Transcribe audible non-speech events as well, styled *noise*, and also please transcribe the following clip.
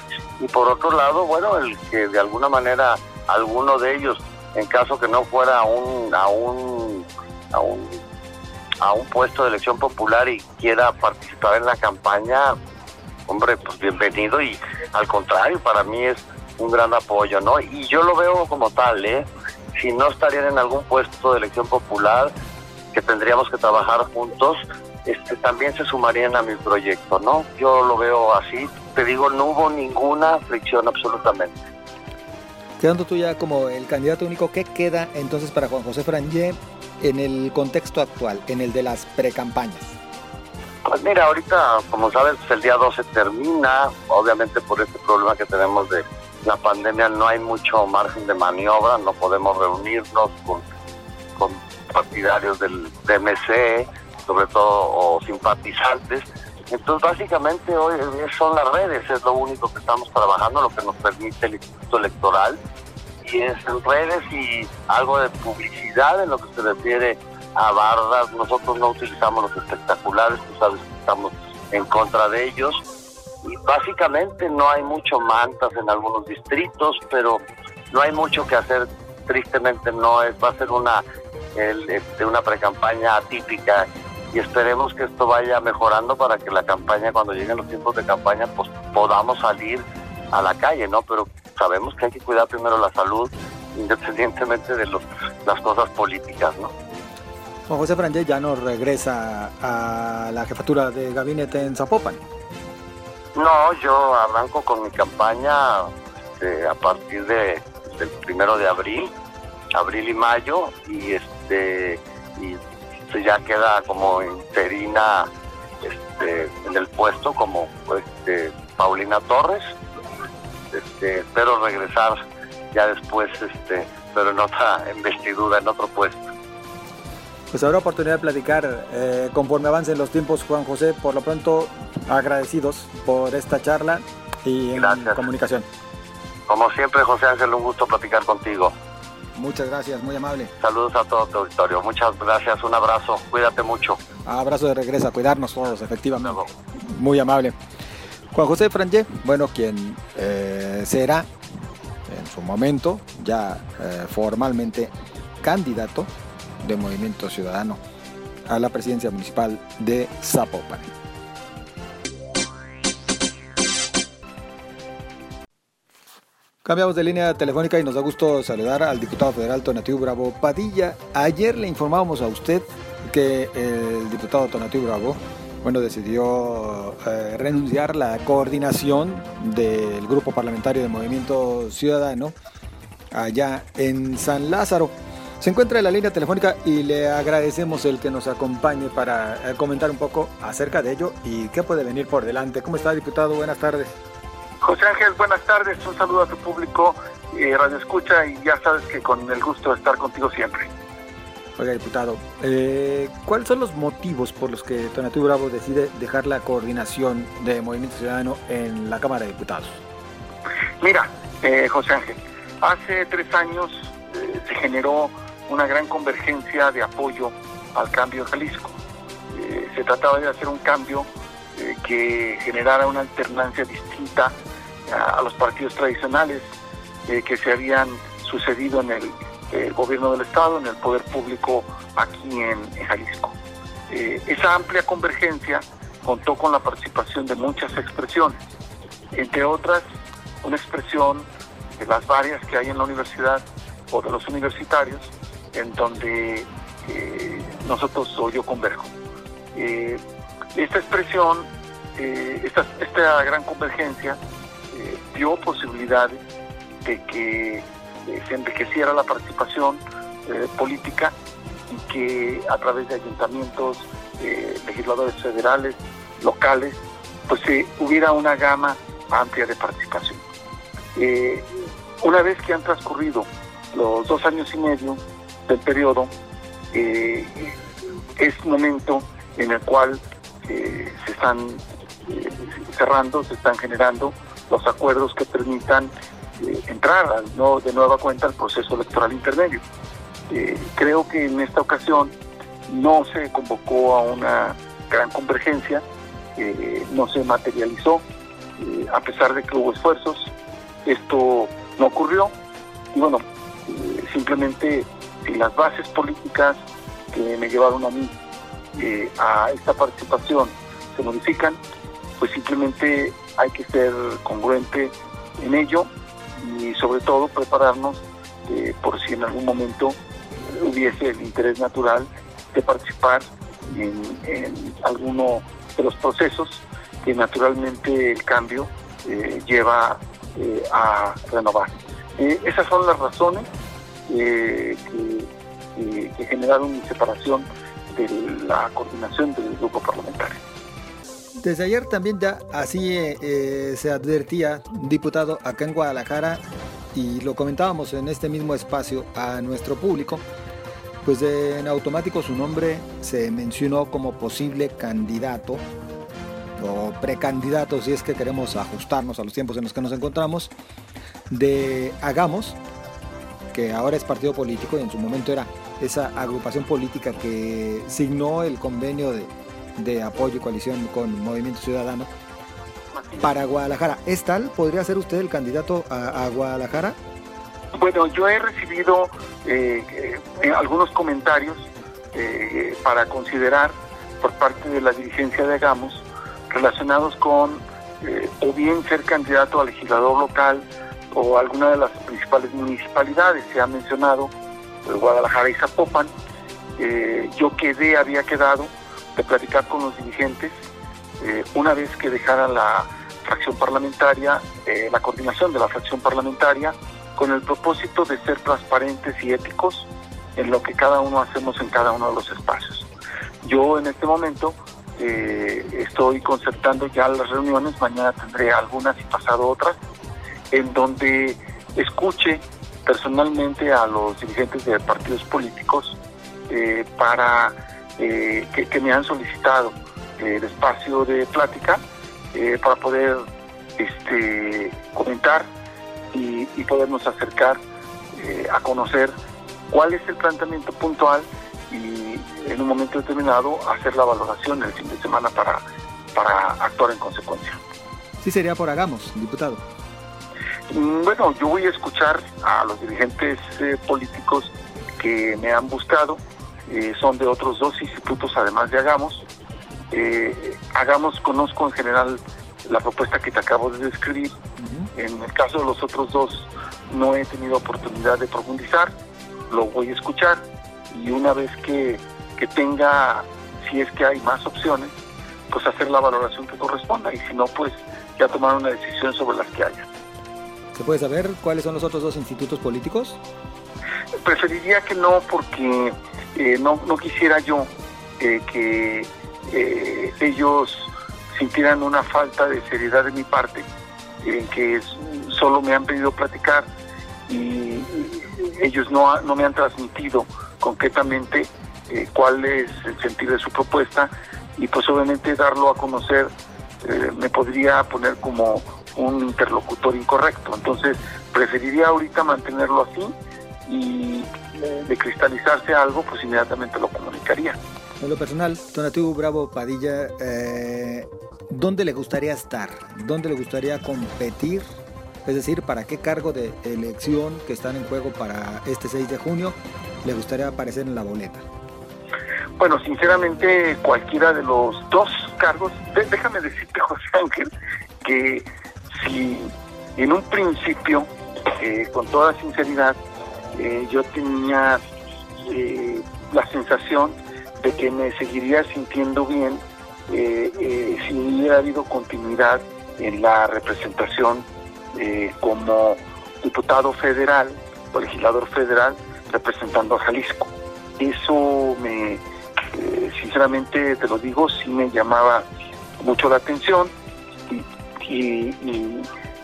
Y por otro lado, bueno, el que de alguna manera alguno de ellos, en caso que no fuera a un, a un, a un, a un puesto de elección popular y quiera participar en la campaña, hombre, pues bienvenido y al contrario, para mí es un gran apoyo, ¿no? Y yo lo veo como tal, ¿eh? Si no estarían en algún puesto de elección popular, que tendríamos que trabajar juntos, este, también se sumarían a mi proyecto, ¿no? Yo lo veo así, te digo, no hubo ninguna fricción absolutamente. Quedando tú ya como el candidato único, ¿qué queda entonces para Juan José Frangé en el contexto actual, en el de las precampañas? Pues mira, ahorita, como sabes, el día 12 termina, obviamente por este problema que tenemos de la pandemia no hay mucho margen de maniobra, no podemos reunirnos con, con partidarios del DMC, sobre todo, o simpatizantes. Entonces, básicamente hoy son las redes, es lo único que estamos trabajando, lo que nos permite el Instituto Electoral, y es en redes y algo de publicidad en lo que se refiere a bardas. Nosotros no utilizamos los espectaculares, tú sabes que estamos en contra de ellos y básicamente no hay mucho mantas en algunos distritos, pero no hay mucho que hacer. Tristemente no es, va a ser una, el, este, una precampaña atípica y esperemos que esto vaya mejorando para que la campaña, cuando lleguen los tiempos de campaña, pues podamos salir a la calle, ¿no? Pero sabemos que hay que cuidar primero la salud, independientemente de los, las cosas políticas, ¿no? Juan José Frangé ya no regresa a la jefatura de gabinete en Zapopan. No, yo arranco con mi campaña este, a partir de, del primero de abril, abril y mayo, y este y ya queda como interina este, en el puesto como este, Paulina Torres. Este, espero regresar ya después este, pero en otra *laughs* investidura, en otro puesto. Pues habrá oportunidad de platicar eh, conforme avancen los tiempos, Juan José. Por lo pronto, agradecidos por esta charla y en comunicación. Como siempre, José Ángel, un gusto platicar contigo. Muchas gracias, muy amable. Saludos a todo tu auditorio. Muchas gracias, un abrazo. Cuídate mucho. Abrazo de regreso, a cuidarnos todos, efectivamente. Muy amable. Juan José Frangé, bueno, quien eh, será en su momento ya eh, formalmente candidato de Movimiento Ciudadano a la presidencia municipal de Zapopan. Cambiamos de línea telefónica y nos da gusto saludar al diputado federal Tonatiuh Bravo Padilla. Ayer le informábamos a usted que el diputado Tonatiuh Bravo bueno, decidió eh, renunciar la coordinación del grupo parlamentario de Movimiento Ciudadano allá en San Lázaro. Se encuentra en la línea telefónica y le agradecemos el que nos acompañe para eh, comentar un poco acerca de ello y qué puede venir por delante. ¿Cómo está, diputado? Buenas tardes. José Ángel, buenas tardes. Un saludo a tu público, eh, Radio Escucha, y ya sabes que con el gusto de estar contigo siempre. Oiga, diputado, eh, ¿cuáles son los motivos por los que Tonatiuh Bravo decide dejar la coordinación de Movimiento Ciudadano en la Cámara de Diputados? Mira, eh, José Ángel, hace tres años eh, se generó una gran convergencia de apoyo al cambio de Jalisco. se trataba de hacer un cambio que generara una alternancia distinta a, los partidos tradicionales que se habían sucedido en el, gobierno del Estado, en el poder público aquí en, Jalisco. Eh, esa amplia convergencia contó con la participación de muchas expresiones, entre otras una expresión de las varias que hay en la universidad o de los universitarios, en donde eh, nosotros o yo converjo. Eh, esta expresión, esta, esta gran convergencia, dio posibilidades de que eh, se enriqueciera la participación eh, política y que a través de ayuntamientos, eh, legisladores federales, locales, pues hubiera una gama amplia de participación. una vez que han transcurrido los dos años y medio del periodo, es momento en el cual se están cerrando, se están generando los acuerdos que permitan eh, entrar no, de nueva cuenta al proceso electoral intermedio. Eh, creo que en esta ocasión no se convocó a una gran convergencia, eh, no se materializó, a pesar de que hubo esfuerzos, esto no ocurrió y bueno, simplemente si las bases políticas que me llevaron a mí a esta participación se modifican, pues simplemente hay que ser congruente en ello y sobre todo prepararnos eh, por si en algún momento hubiese el interés natural de participar en, alguno de los procesos que naturalmente el cambio eh, lleva eh, a renovar. esas son las razones que, que generaron mi separación de la coordinación del grupo parlamentario. Desde ayer también ya así eh, se advertía, diputado, acá en Guadalajara, y lo comentábamos en este mismo espacio a nuestro público, pues en automático su nombre se mencionó como posible candidato o precandidato, si es que queremos ajustarnos a los tiempos en los que nos encontramos, de Hagamos, que ahora es partido político y en su momento era esa agrupación política que signó el convenio de de apoyo y coalición con Movimiento Ciudadano para Guadalajara. ¿Es tal? ¿Podría ser usted el candidato a, Guadalajara? Bueno, yo he recibido eh, eh, algunos comentarios eh, para considerar por parte de la dirigencia de Agamos relacionados con o bien ser candidato a legislador local o alguna de las principales municipalidades. Se ha mencionado Guadalajara y Zapopan. yo quedé, había quedado de platicar con los dirigentes eh, una vez que dejara la fracción parlamentaria, eh, la coordinación de la fracción parlamentaria, con el propósito de ser transparentes y éticos en lo que cada uno hacemos en cada uno de los espacios. Yo en este momento eh, estoy concertando ya las reuniones, mañana tendré algunas y pasado otras, en donde escuche personalmente a los dirigentes de partidos políticos eh, que, que, me han solicitado el espacio de plática para poder este, comentar y, y podernos acercar a conocer cuál es el planteamiento puntual y en un momento determinado hacer la valoración el fin de semana para, para actuar en consecuencia. Sí sería por hagamos, diputado. Mm, bueno, yo voy a escuchar a los dirigentes eh, políticos que me han buscado, eh, son de otros dos institutos además de Hagamos. Eh, hagamos, conozco en general la propuesta que te acabo de describir. En el caso de los otros dos no he tenido oportunidad de profundizar, lo voy a escuchar y una vez que, que tenga, si es que hay más opciones, pues hacer la valoración que corresponda y si no, pues ya tomar una decisión sobre las que haya. ¿Se puede saber cuáles son los otros dos institutos políticos? Preferiría que no, porque eh, no, no quisiera yo eh, que eh, ellos sintieran una falta de seriedad de mi parte, en que solo me han pedido platicar y ellos no, no me han transmitido concretamente cuál es el sentido de su propuesta y pues obviamente darlo a conocer eh, me podría poner como un interlocutor incorrecto. Entonces, preferiría ahorita mantenerlo así y de cristalizarse algo, pues inmediatamente lo comunicaría. En lo personal, Donativo Bravo Padilla, eh, ¿dónde le gustaría estar? ¿Dónde le gustaría competir? Es decir, ¿para qué cargo de elección que están en juego para este 6 de junio le gustaría aparecer en la boleta? Bueno, sinceramente, cualquiera de los dos cargos, déjame decirte, *laughs* José Ángel, que si en un principio, eh, con toda sinceridad, eh, yo tenía eh, la sensación de que me seguiría sintiendo bien si hubiera habido continuidad en la representación como diputado federal o legislador federal representando a Jalisco. Eso me, eh, sinceramente te lo digo, sí me llamaba mucho la atención y,